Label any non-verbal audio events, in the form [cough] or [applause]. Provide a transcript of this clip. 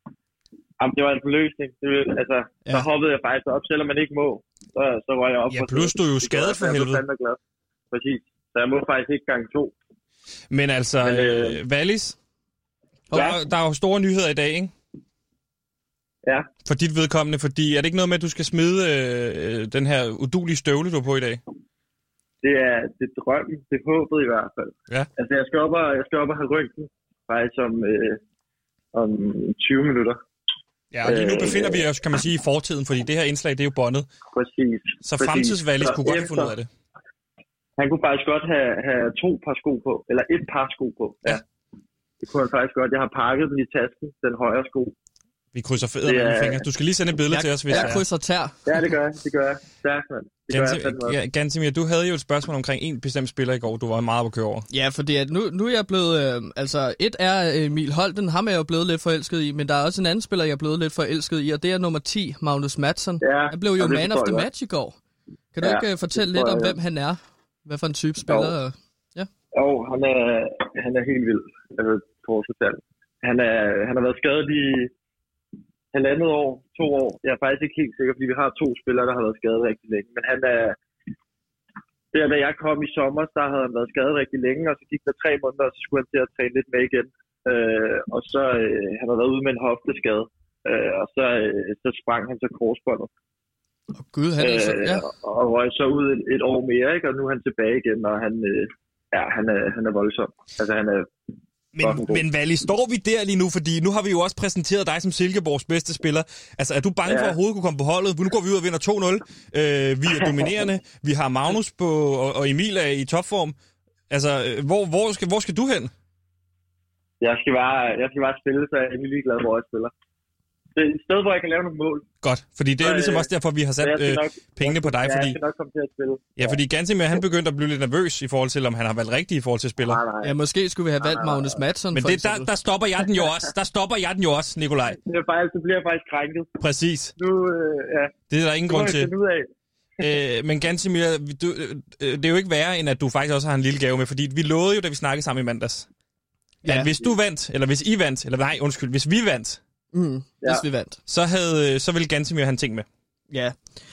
Jamen, det var en forløsning. Det, vil- altså, ja. Så hoppede jeg faktisk op, selvom man ikke må. Så, så var jeg op. Ja, plus du er jo skadet for helvede. Jeg blev fandme glad. Præcis. Så jeg må faktisk ikke gang to. Men altså, Men, øh, Valis, der, er- der er jo store nyheder i dag, ikke? Ja. For dit vedkommende, fordi er det ikke noget med, at du skal smide øh, øh, den her udulige støvle, du har på i dag? Det er, det er drømmen, det er håbet i hvert fald. Ja. Altså, jeg skal op og, jeg skal op og have ryggen faktisk om, øh, om 20 minutter. Ja, og lige nu Øh, befinder vi os, kan man sige, i fortiden, fordi det her indslag, det er jo bondet. Præcis. Så Præcis. fremtidsvalget Så kunne godt have efter- fundet ud af det. Han kunne faktisk godt have, have to par sko på, eller et par sko på. Ja. Det kunne han faktisk godt. Jeg har pakket den i tasken, den højre sko. Vi krydser fædre Det med er- alle fingre. Du skal lige sende et billede til os, hvis jeg det er. krydser tær. Ja, det gør jeg. Det gør jeg. Stærkt, mand. Det gør jeg fandme Gantimir, også. ja, Gantimir, du havde jo et spørgsmål omkring en bestemt spiller i går, du var meget på at køre over. Ja, fordi at nu, nu er jeg blevet... Øh, altså, et er øh, Emil Holten, ham er jeg jo blevet lidt forelsket i, men der er også en anden spiller, jeg er blevet lidt forelsket i, og det er nummer 10, Magnus Madsen. Ja, han blev jo og det man forstår of the jeg godt. match i går. Kan du Ja, ikke øh, det fortælle forstår lidt om, jeg hvem godt. han er? Hvad for en type spiller? Jo. Jo, han er, han er helt vild. Altså, Porsche Han, er, han har været skadet i halvandet år, to år. Jeg er faktisk ikke helt sikker, fordi vi har to spillere, der har været skadet rigtig længe. Men han er... Der, da jeg kom i sommer, der havde han været skadet rigtig længe, og så gik der tre måneder, og så skulle han til at træne lidt med igen. Øh, og så øh, han har været ude med en hofteskade, øh, og så, øh, så sprang han så korsbåndet. Gud, han er så... Ja. og, og røg så ud et, et år mere, ikke? og nu er han tilbage igen, og han, øh, ja, han, er, han er voldsom. Altså, han er Men, men Valle, står vi der lige nu? Fordi nu har vi jo også præsenteret dig som Silkeborgs bedste spiller. Altså, er du bange ja. Ja. for at overhovedet kunne komme på holdet? Nu går vi ud og vinder 2-0. Øh, [laughs] vi er dominerende. Vi har Magnus på, og, og Emil er i topform. Altså, øh, hvor, hvor, skal, hvor skal du hen? jeg, skal bare, jeg skal bare spille, så jeg er endelig ligeglad, hvor jeg spiller. Det er et sted, hvor jeg kan lave nogle mål. Godt, fordi det er jo Så, ligesom øh, også derfor, vi har så sat jeg skal øh, nok- pengene på dig. ja, Fordi, jeg skal nok komme til at spille. ja, fordi Gantemir, han begyndte at blive lidt nervøs i forhold til, om han har valgt rigtigt i forhold til spiller. Ja, måske skulle vi have valgt Magnus Madsen, Men for det, der, eksempel. der stopper jeg den jo også. Der stopper jeg den jo også, Nikolaj. Det, er faktisk, det bliver jeg faktisk krænket. Præcis. Nu, øh, ja. Det er der ingen Nu må grund jeg til. finde ud øh, af. men Gansimir, du, øh, øh, det er jo ikke værre, end at du faktisk også har en lille gave med, fordi vi lovede jo, da vi snakkede sammen i mandags, ja. Ja. at hvis du vandt, eller hvis I vandt, eller nej, undskyld, hvis vi vandt, Mm, ja. Hvis vi vandt. så, havde, øh, så ville Gansimir have en ting med. Ja.